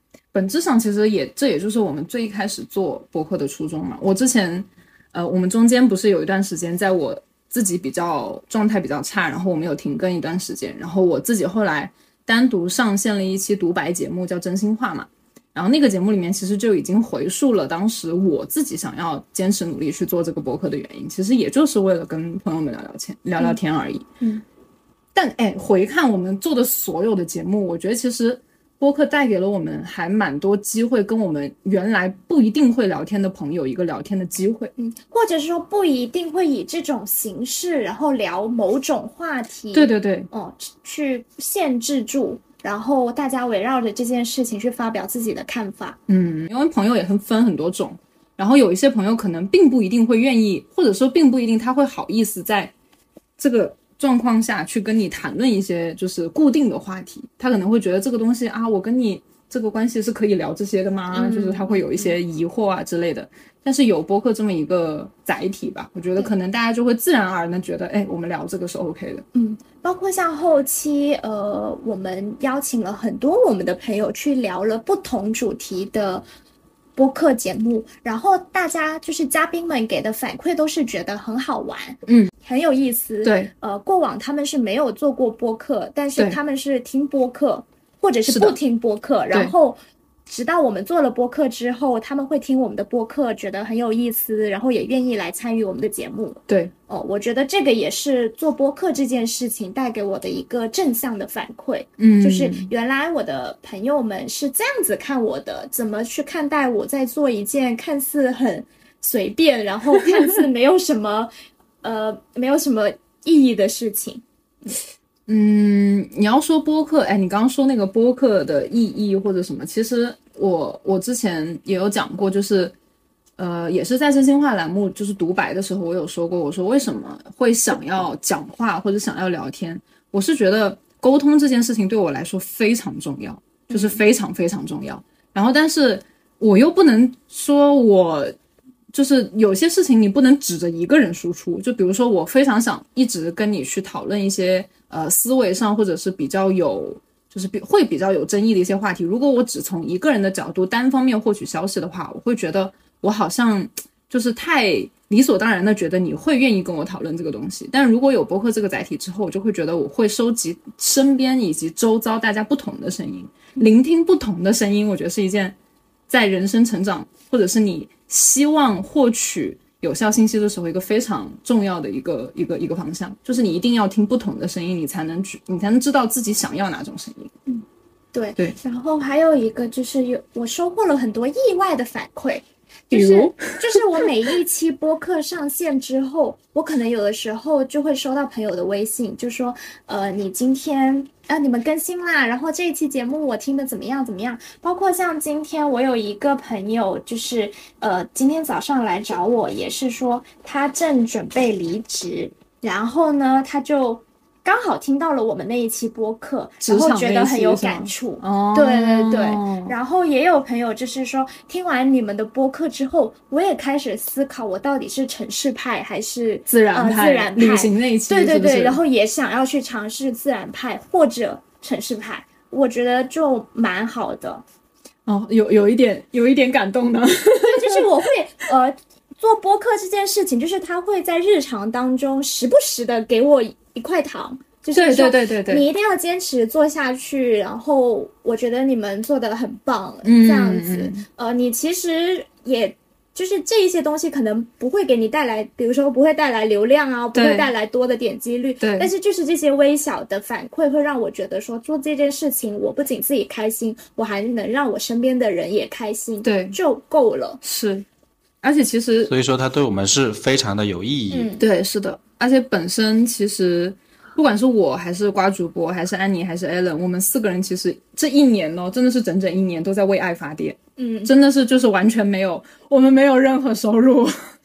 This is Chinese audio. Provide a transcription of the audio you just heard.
本质上其实也这也就是我们最一开始做博客的初衷嘛。我之前，呃，我们中间不是有一段时间，在我自己比较状态比较差，然后我们有停更一段时间，然后我自己后来单独上线了一期独白节目，叫《真心话》嘛。然后那个节目里面其实就已经回述了当时我自己想要坚持努力去做这个博客的原因，其实也就是为了跟朋友们聊聊天、聊聊天而已。嗯。但哎，回看我们做的所有的节目，我觉得其实播客带给了我们还蛮多机会，跟我们原来不一定会聊天的朋友一个聊天的机会。嗯，或者是说不一定会以这种形式，然后聊某种话题。对对对，哦，去限制住，然后大家围绕着这件事情去发表自己的看法。嗯，因为朋友也很分很多种，然后有一些朋友可能并不一定会愿意，或者说并不一定他会好意思在这个状况下去跟你谈论一些就是固定的话题，他可能会觉得这个东西啊，我跟你这个关系是可以聊这些的吗？就是他会有一些疑惑啊之类的。但是有播客这么一个载体吧，我觉得可能大家就会自然而然的觉得，哎，我们聊这个是 OK 的。包括像后期，呃，我们邀请了很多我们的朋友去聊了不同主题的播客节目，然后大家就是嘉宾们给的反馈都是觉得很好玩，嗯，很有意思。，对，呃，过往他们是没有做过播客，但是对他们是听播客，或者是是的不听播客，然后。直到我们做了播客之后，他们会听我们的播客，觉得很有意思，然后也愿意来参与我们的节目。对，哦，我觉得这个也是做播客这件事情带给我的一个正向的反馈，嗯，就是原来我的朋友们是这样子看我的，怎么去看待我在做一件看似很随便，然后看似没有什么呃没有什么意义的事情。嗯，你要说播客，哎，你刚刚说那个播客的意义或者什么，其实我我之前也有讲过，就是呃，也是在真心话栏目就是独白的时候，我有说过，我说为什么会想要讲话或者想要聊天，我是觉得沟通这件事情对我来说非常重要，就是非常非常重要。然后，但是我又不能说我就是有些事情你不能指着一个人输出，就比如说我非常想一直跟你去讨论一些呃思维上或者是比较有就是比会比较有争议的一些话题。如果我只从一个人的角度单方面获取消息的话，我会觉得我好像就是太理所当然的觉得你会愿意跟我讨论这个东西。但如果有博客这个载体之后，我就会觉得我会收集身边以及周遭大家不同的声音，聆听不同的声音，我觉得是一件在人生成长或者是你希望获取有效信息的时候，一个非常重要的一个一个一个方向，就是你一定要听不同的声音，你才能去，你才能知道自己想要哪种声音。对对然后还有一个就是有我收获了很多意外的反馈，就比是如就是我每一期播客上线之后，我可能有的时候就会收到朋友的微信，就说呃你今天啊你们更新啦，然后这一期节目我听的怎么样怎么样，包括像今天我有一个朋友就是呃今天早上来找我，也是说他正准备离职，然后呢他就。刚好听到了我们那一期播客，然职后场觉得那一很期有是吗感触，哦对对对，然后也有朋友就是说，听完你们的播客之后，我也开始思考，我到底是城市派还是自然派、呃、自然派？旅行那一期，对对是不对，是然后也想要去尝试自然派或者城市派。我觉得就蛮好 的。哦，有有一点有一点感动呢。就是我会呃做播客这件事情，就是他会在日常当中时不时的给我一块糖，就是 对说对对对对你一定要坚持做下去。然后我觉得你们做的很棒，嗯这样子。嗯呃，你其实也。就是这一些东西可能不会给你带来，比如说不会带来流量啊，不对会带来多的点击率，对但是就是这些微小的反馈会让我觉得说做这件事情，我不仅自己开心，我还能让我身边的人也开心，对就够了。 是，而且其实所以说它对我们是非常的有意义。嗯对，是的，而且本身其实不管是我还是瓜主播，还是安妮，还是 Allen，我们四个人其实这一年哦，真的是整整一年都在为爱发电，嗯真的是就是完全没有，我们没有任何收入。